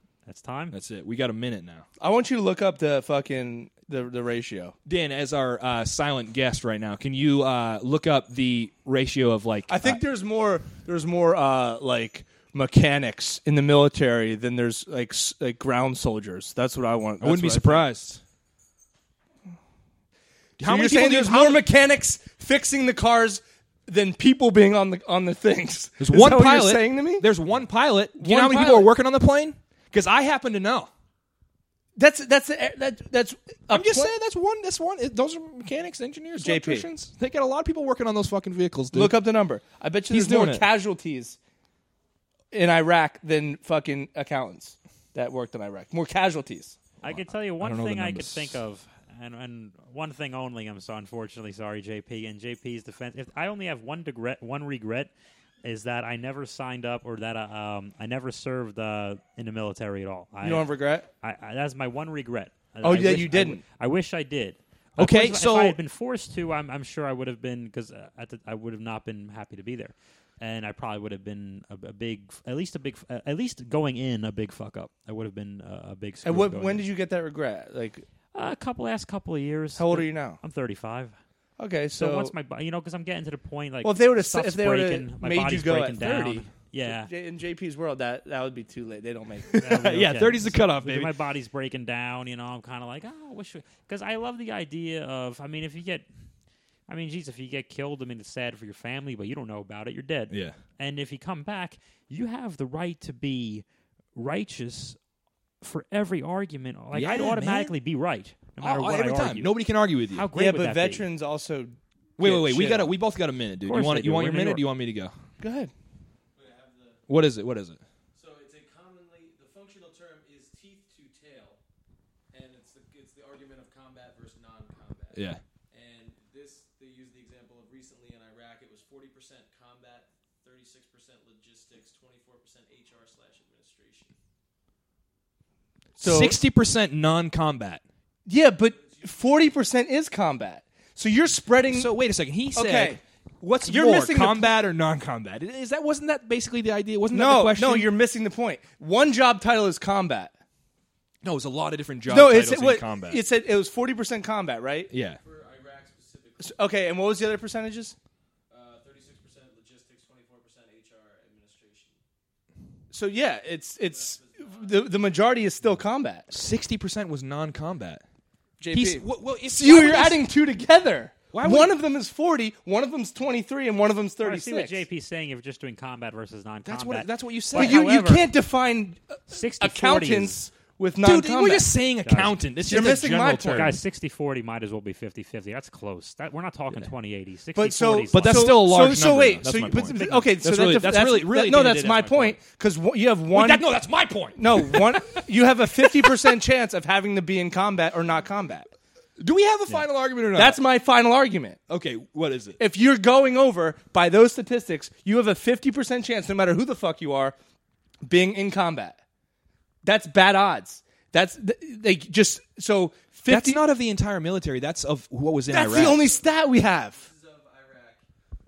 That's time. That's it. We got a minute now. I want you to look up the fucking the the ratio. Dan, as our uh, silent guest right now, can you uh, look up the ratio of like? I think there's more there's more uh, like mechanics in the military than there's like s- like ground soldiers. That's what I want. I wouldn't be surprised. How many people there's more mechanics fixing the cars than people being on the on the things? There's one that what pilot. you're saying to me? There's one pilot. Do you know One how many people are pilot. working on the plane? Because I happen to know. that's that's uh, that, that's I'm just saying that's one. That's one. it- those are mechanics, engineers, JP. electricians. They got a lot of people working on those fucking vehicles. Dude. Look up the number. I bet you He's there's more doing it. casualties in Iraq than fucking accountants that worked in Iraq. More casualties. I could tell you don't one know the thing I could numbers. think of, and, and one thing only. I'm so unfortunately sorry, JP. And JP's defense. If I only have one regret, one regret is that I never signed up or that I, um, I never served uh, in the military at all. I, You don't have regret. I, I, that's my one regret. I Oh, yeah, wish- I you w- didn't. I, wish I did. Okay, Of course, if I- so- if I had been forced to, I'm, I'm sure I would have been because uh, at the- I would have not been happy to be there, and I probably would have been a, a big, at least a big, uh, at least going in a big fuck up. I would have been uh, a big. And what, when did you get that regret? Like, Uh, a couple last couple of years. how old are you now? I'm 35. Okay, so, So, once my, bo- you know, because I'm getting to the point like, Well, if they would've s- stuff's if they would've breaking, my made you body's go at breaking down. 30, Yeah. J- in JP's world, that that would be too late. They don't make. yeah, 30's the cutoff, Dude, baby. My body's breaking down. You know, I'm kind of like, oh, I wish because I love the idea of. I mean, if you get, I mean, geez, if you get killed, I mean, it's sad for your family, but you don't know about it. You're dead. Yeah. And if you come back, you have the right to be righteous for every argument. Like Yeah, I'd man. automatically be right no matter Oh, what every I time, argue. nobody can argue with you. How great yeah, would but that be? veterans also. wait, get wait, wait. We shit got. on. We both got a minute, dude. You course want? they You do. want your We're in minute? or New York. Do you want me to go? Go ahead. I have the. What is it? What is it? So it's a commonly the functional term is teeth to tail, and it's the it's the argument of combat versus non-combat. Yeah. And this they use the example of recently in Iraq. It was forty percent combat, thirty-six percent logistics, twenty-four percent HR slash administration. So- Sixty percent non-combat. Yeah, but forty percent is combat. So you're spreading. So wait a second. He said, Okay. "What's You're more, missing the- combat or non-combat?" Is that wasn't that basically the idea? Wasn't that the no, question? no, you're missing the point. One job title is combat. no. It's a lot of different job No, titles it's in what combat. it said. It was forty percent combat, right? yeah. For Iraq specifically, So- Okay, and what was the other percentages? uh, 36% logistics, 24% HR administration. So yeah, it's it's the the majority is still combat. Sixty percent was non-combat. JP, He's well, well, it's, you why you're would he- adding two together. Why would- one of them is forty, one of them's twenty three, and one of them's I thirty see what six. JP's saying. If you're just doing combat versus non-combat, That's what that's what you said. But you you However, can't define uh, 60 accountants with non Dude, combat. we're just saying accountant. It's You're just a missing general my term. point. Guys, 60 40 might as well be 50 50. That's close. That, we're not talking 20 80. 60 But so, 40 's But that's like- so- still a large So, so number, wait, though. so That's my but, point. okay, so That's that really- def- that's really- really that, no, dated, that's that's my my point point. because you have one. That- no, that's my point. no, one. you have a fifty percent chance of having to be in combat or not combat. Do we have a final argument or not? That's my final argument. okay. What is it? If you're going over by those statistics, you have a fifty percent chance, no matter who the fuck you are, being in combat. That's bad odds. That's th- they just so fifty. That's not of the entire military. That's of what was in that's Iraq. the only stat we have. This is of Iraq.